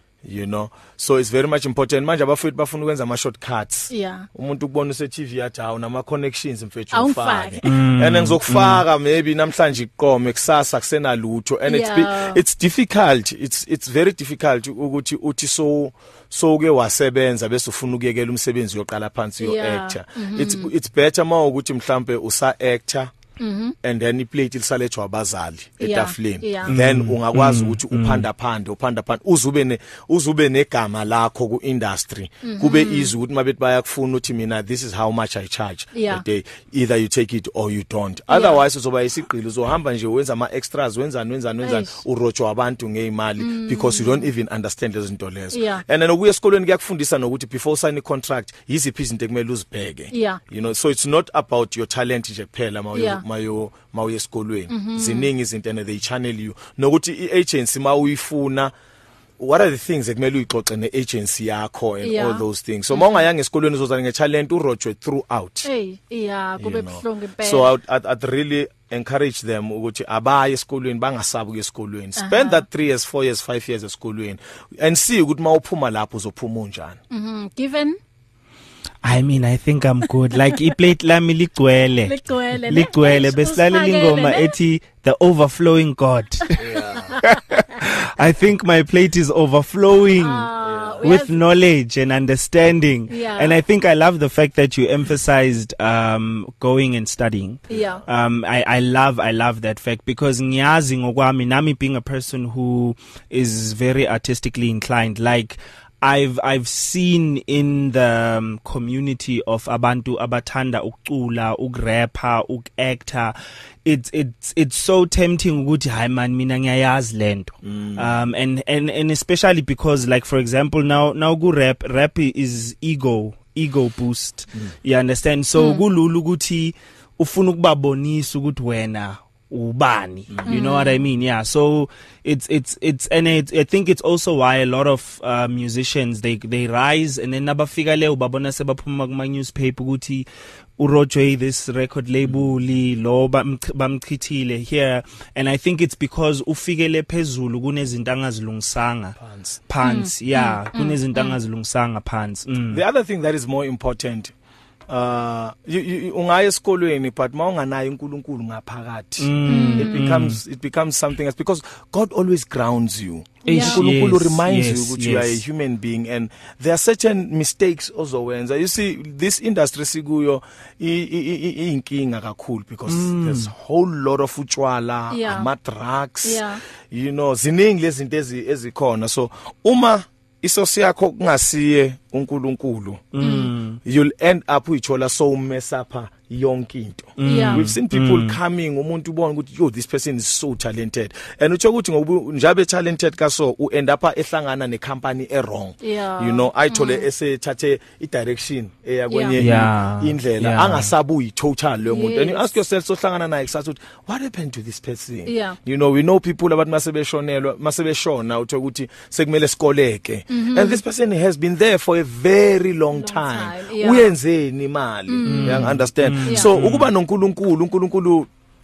you know so it's very much important manje abafethu bafuna ukwenza ama shortcuts Yeah. umuntu ukubona use TV yathi hawu nama connections mfethu Awumfake. ufake and ngizokufaka maybe namhlanje iqome kusasa kusenalutho and it's Yeah. be- it's difficult it's it's very difficult ukuthi uthi so so ke wasebenza bese ufuna ukuyekela umsebenzi yoqala phansi yo Yeah. Mm-hmm. actor it's it's better uma ukuthi mhlambe usa actor and then iplate lisalejwa abazali Mm-hmm. Yeah, etafuleni yeah. then ungakwazi ukuthi uphanda phande uphanda phande uzube ne uzube negama lakho ku industry Mm-hmm. kube easy ukuthi mabethi bayakufuna uthi mina this is how much i charge Yeah. a day either you take it or you don't otherwise uzoba isigqilo uzohamba nje wenza ama extras wenzani wenzani wenzani Eish. Mm. urojwa abantu ngeimali because you don't even understand lezi zinto lezo Yeah. and then ukuya esikolweni kuyakufundisa nokuthi before usign contract yiziphi izinto ekumele uzibheke Yeah. you know so it's not about your talent nje kuphela mawu- Yeah. Mm-hmm. mayo mawuye esikolweni ziningi izinto and they channel you nokuthi iagency mawuyifuna what are the things ekumele uyixoxe neagency yakho and Yeah. Mm-hmm. all those things so mawungayanga esikolweni uzozana ngetalent urojwe throughout hey yeah Eh, you kube know. buhlungu impela so I'd, I'd, I'd really encourage them ukuthi abaye esikolweni bangasabi kuye esikolweni spend that 3 years 4 years 5 years esikolweni and see ukuthi mawuphuma lapho uzophuma unjani Mhm, given I mean I think I'm good like iplate lami ligcwele Ligcwele, ne? ligcwele Usi- besilalela usifakele, ingoma ne? ethi the overflowing god I think my plate is overflowing Ah, with uyazi- knowledge and understanding Yeah. and I think I love the fact that you emphasized um going and studying yeah um i i love i love that fact because ngiyazi ngokwami nami being a person who is very artistically inclined like I've I've seen in the um, community of abantu abathanda ukucula, ukurapper, ukactor it's it's it's so tempting ukuthi hi man mina ngiyayazi lento. Um and and and especially because like for example now now ku rap rap is ego ego boost. Mm. You understand? So kulula ukuthi ufuna ukubabonisa ukuthi wena ubani Mm. you know what i mean yeah so it's it's it's and it, i think it's also why a lot of uh, musicians they they rise and then abafika le ubabona sebaphuma kuma newspaper ukuthi uRojoy this record label lo bamch- bamchithile here and i think it's because ufikele phezulu kunezinto angazilungisanga pants pants yeah kunezinto angazilungisanga pants mm. the other thing that is more important uh you, you, you- ungaya esikolweni but mawunganayo uNkulunkulu ngaphakathi it becomes it becomes something else because God always grounds you Eish, uNkulunkulu yes, reminds yes, you ukuthi you are a yes. human being and there are certain mistakes ozowenza you see this industry sikuyo i- i- i- iyinkinga kakhulu because Mm. there's whole lot of utshwala Yeah. ama drugs Yeah. you know ziningi lezinto ezi- ezikhona so uma isosi yakho kungasiye uNkulunkulu Mm. Mm. you'll end up uyithola so mess up yonke into Yeah. we've seen people mm. coming umuntu ubona ukuthi yo this person is so talented and utsho ukuthi ngoba njabe talented kaso u end up ehlangana ne company e wrong Yeah. you know ayithole mm. esethathe i direction eya kwenye Yeah. i- indlela Yeah. angasabuyi total lo muntu and you Yes. ask yourself sohlangana naye kusasa ukuthi what happened to this person Yeah. you know we know people abathi masebeshonelwa masebeshona uthe ukuthi sekumele sikoleke Mm-hmm. and this person has been there for a very long, long time, time, yeah. uyenzeni imali you understand Yeah. so ukuba noNkulunkulu uNkulunkulu